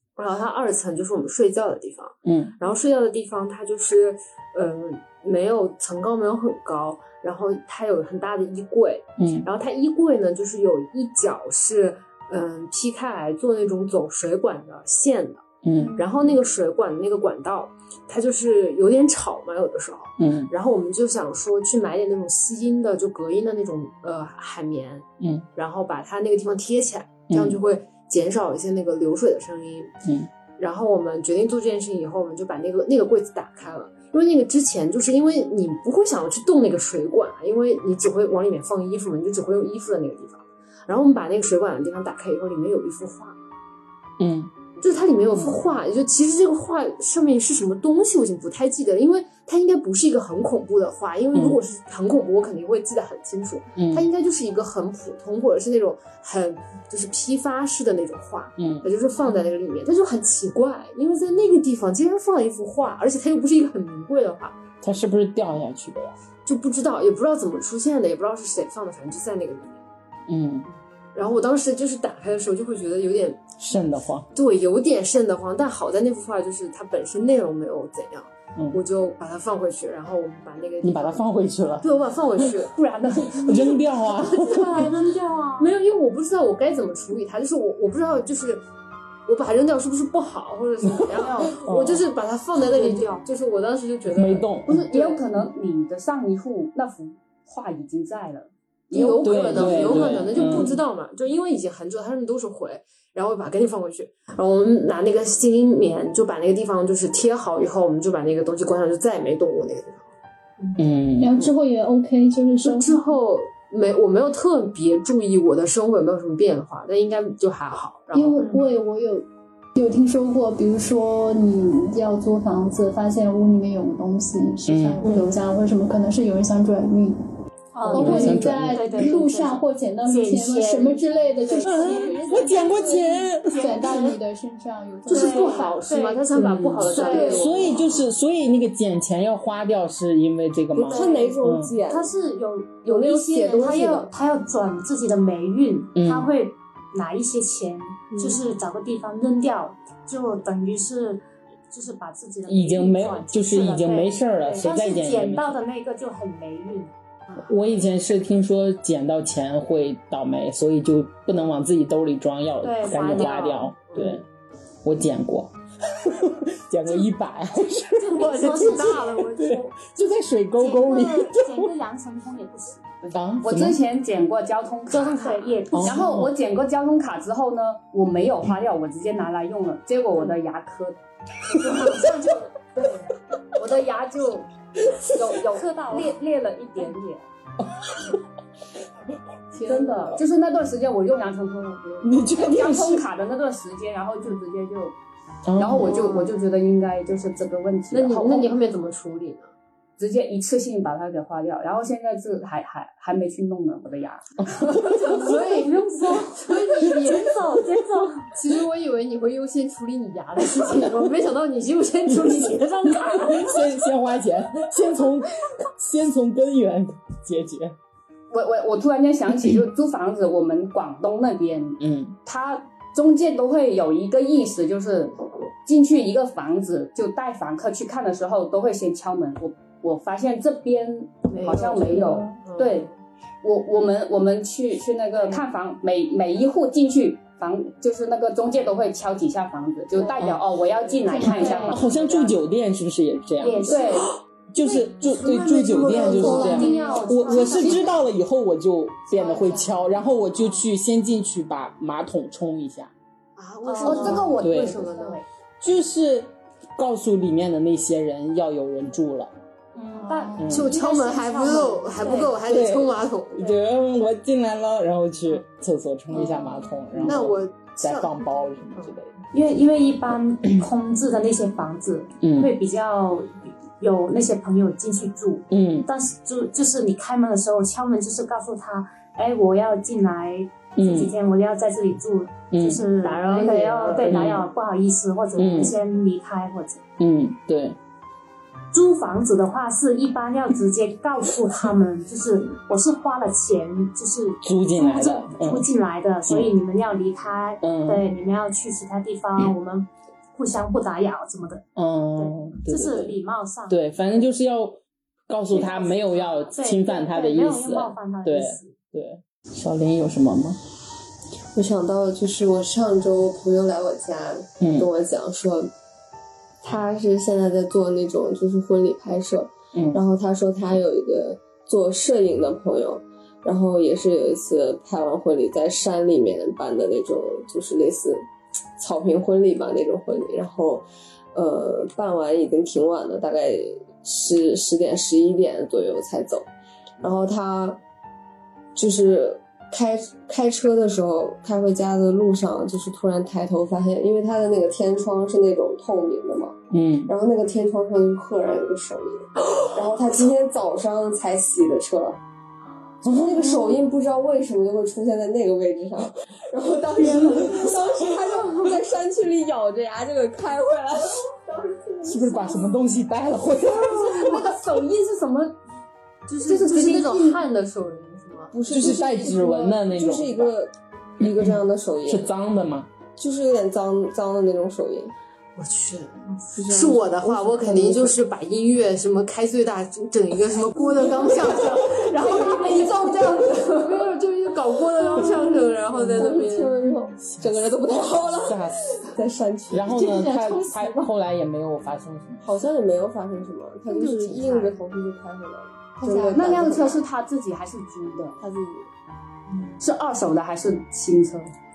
然后它二层就是我们睡觉的地方，嗯然后睡觉的地方它就是，嗯、没有层高没有很高，然后它有很大的衣柜，嗯然后它衣柜呢，就是有一角是嗯劈开来做那种走水管的线的，嗯然后那个水管的那个管道，它就是有点吵嘛，有的时候。嗯然后我们就想说去买点那种吸音的，就隔音的那种呃海绵，嗯，然后把它那个地方贴起来，这样就会减少一些那个流水的声音，嗯。然后我们决定做这件事情以后，我们就把那个那个柜子打开了，因为那个之前就是因为你不会想要去动那个水管，啊因为你只会往里面放衣服嘛，你就只会用衣服的那个地方。然后我们把那个水管的地方打开以后，里面有一幅画，嗯就是它里面有幅画，就其实这个画上面是什么东西我已经不太记得了，因为它应该不是一个很恐怖的画，因为如果是很恐怖，我肯定会记得很清楚。它嗯应该就是一个很普通，或者是那种很就是批发式的那种画，嗯也就是放在那个里面，但就很奇怪，因为在那个地方竟然放了一幅画，而且它又不是一个很名贵的画，它是不是掉下去的呀？就不知道也不知道怎么出现的，也不知道是谁放的，反正就在那个里面。嗯，然后我当时就是打开的时候就会觉得有点瘆得慌。对，有点瘆得慌，但好在那幅画就是它本身内容没有怎样，嗯我就把它放回去，然后我们把那个你把它放回去了， 对，我把它放回去，不然呢？扔掉啊！对啊，扔掉啊！没有，因为我不知道我该怎么处理它，就是我我不知道就是我把它扔掉是不是不好，或者是怎么样，我就是把它放在那里扔掉，就是我当时就觉得没，动，不是，也有可能你的上一户那幅画已经在了。有对可能对有可对能的就不嗯知道嘛，就因为已经很久，他们都是回。然后我把赶紧放回去，然后我们拿那个吸音棉就把那个地方就是贴好以后，我们就把那个东西关上，就再也没动过那个地方。嗯然后之后也 OK，就是就说之后没我没有特别注意我的生活有没有什么变化，但应该就还好。然因后为我也我有有听说过，比如说你要租房子，发现屋里面有个东西是像嗯留下或者什么，可能是有人想转运，哦包啊有括人想你转在运路上或捡到捡钱钱什么之类的，就是嗯我捡过钱，转到你的身上，有就是这不种好是吗？对他想把不好的对转给我，所以就是，所以那个捡钱要花掉，是因为这个吗？是哪种嗯解他是有有那一种些写东人，他西的要他要转自己的霉运，嗯他会拿一些钱，就是找个地方扔掉，就等于是就是把自己的霉运已经没转出就是去了已经对没事儿了，对谁再但捡是也没捡事到的那个就很霉 运，我以前是听说捡到钱会倒霉，所以就不能往自己兜里装，要对赶紧花掉花掉。对，我捡过， 捡过一 百，这个我说是大了，我我就在水沟沟里捡个捡个羊城通也不行，啊！我怎么之前捡过交通交卡，通费也不哦行。然后我捡过交通卡之后呢，我没有花掉，我直接拿来用了，结果我的牙磕，这样就对我的牙就有有磕到了裂裂了一点点，天 真的，就是那段时间我用羊城通，你确定交通是？卡的那段时间，然后就直接就，然哦然后我就我就觉得应该就是这个问题那了。你后 那你后面怎么处理呢？直接一次性把它给花掉，然后现在是还还还没去弄呢，我的牙。所以不用说，所以你你捡走捡走。其实我以为你会优先处理你牙的事情，我没想到你是优先处理结账卡。 先先花钱，先从先从根源解决。 我我我突然间想起，就租房子，我们广东那边，嗯，它中介都会有一个意识，就是进去一个房子，就带房客去看的时候，都会先敲门。我我发现这边好像没有，对我我们我们去去那个看房，每每一户进去房，就是那个中介都会敲几下房子，就代表哦我要进来看一下啊房子。好像住酒店是不是也是这样？也是对，就是住对住酒店就是这样一。定要我我是知道了以后我就变得会敲，然后我就去先进去把马桶冲一下，啊，为什么哦这个我对为什么呢？就是告诉里面的那些人要有人住了。嗯，但嗯就敲门还不够，还不够，还得冲马桶。对，嗯我进来了，然后去厕所冲一下马桶，然后那我再上放包什么之类的。因为因为一般空置的那些房子嗯会比较有那些朋友进去住，嗯但是就就是你开门的时候敲门，就是告诉他，哎，我要进来，这几嗯天我要在这里住，嗯就是打扰你那个要了对嗯打扰，不好意思，或者嗯我们先离开，或者嗯，对，租房子的话是一般要直接告诉他们，就是我是花了钱，就是租进来的租租进来的，所以你们要离开，嗯对，你们要去其他地方，我们互相不打扰什么的，嗯，对这对是对礼貌上。对，反正就是要告诉他没有要对侵犯他的对对意没有思要。冒犯他的对意思。对，小林有什么吗？我想到就是我上周朋友来我家，嗯跟我讲说，他是现在在做那种就是婚礼拍摄，嗯然后他说他有一个做摄影的朋友，然后也是有一次拍完婚礼在山里面办的那种，就是类似草坪婚礼吧那种婚礼，然后呃办完已经挺晚了，大概十十点十一点左右才走，然后他就是开开车的时候，开回家的路上，就是突然抬头发现，因为他的那个天窗是那种透明的嘛，嗯，然后那个天窗上就赫然有个手印，然后他今天早上才洗的车，就是那个手印不知道为什么就会出现在那个位置上，然后当时当时他就在山区里咬着牙就给开回 来了，是不是把什么东西带了回来？那个手印是什么？就是就就是是直接那一种汗的手印是 吗？不是就是一个带指纹的那种就是一个一个这样的手印，是脏的吗？就是有点脏脏的那种手印。我去，就这样是我的话，我肯定就是把音乐什么开最大，整一个什么郭德纲相声，然后他们一照这样子，没有， 就是 搞郭德纲相声，然后在那边听了之后，整个人都不太好了，吓死！在山区。然后呢，他他后来也没有发生什么。好像也没有发生什么，他就是硬着头皮就开回来了。真的那辆车是他自己还是租的？他自己，是二手的还是新车？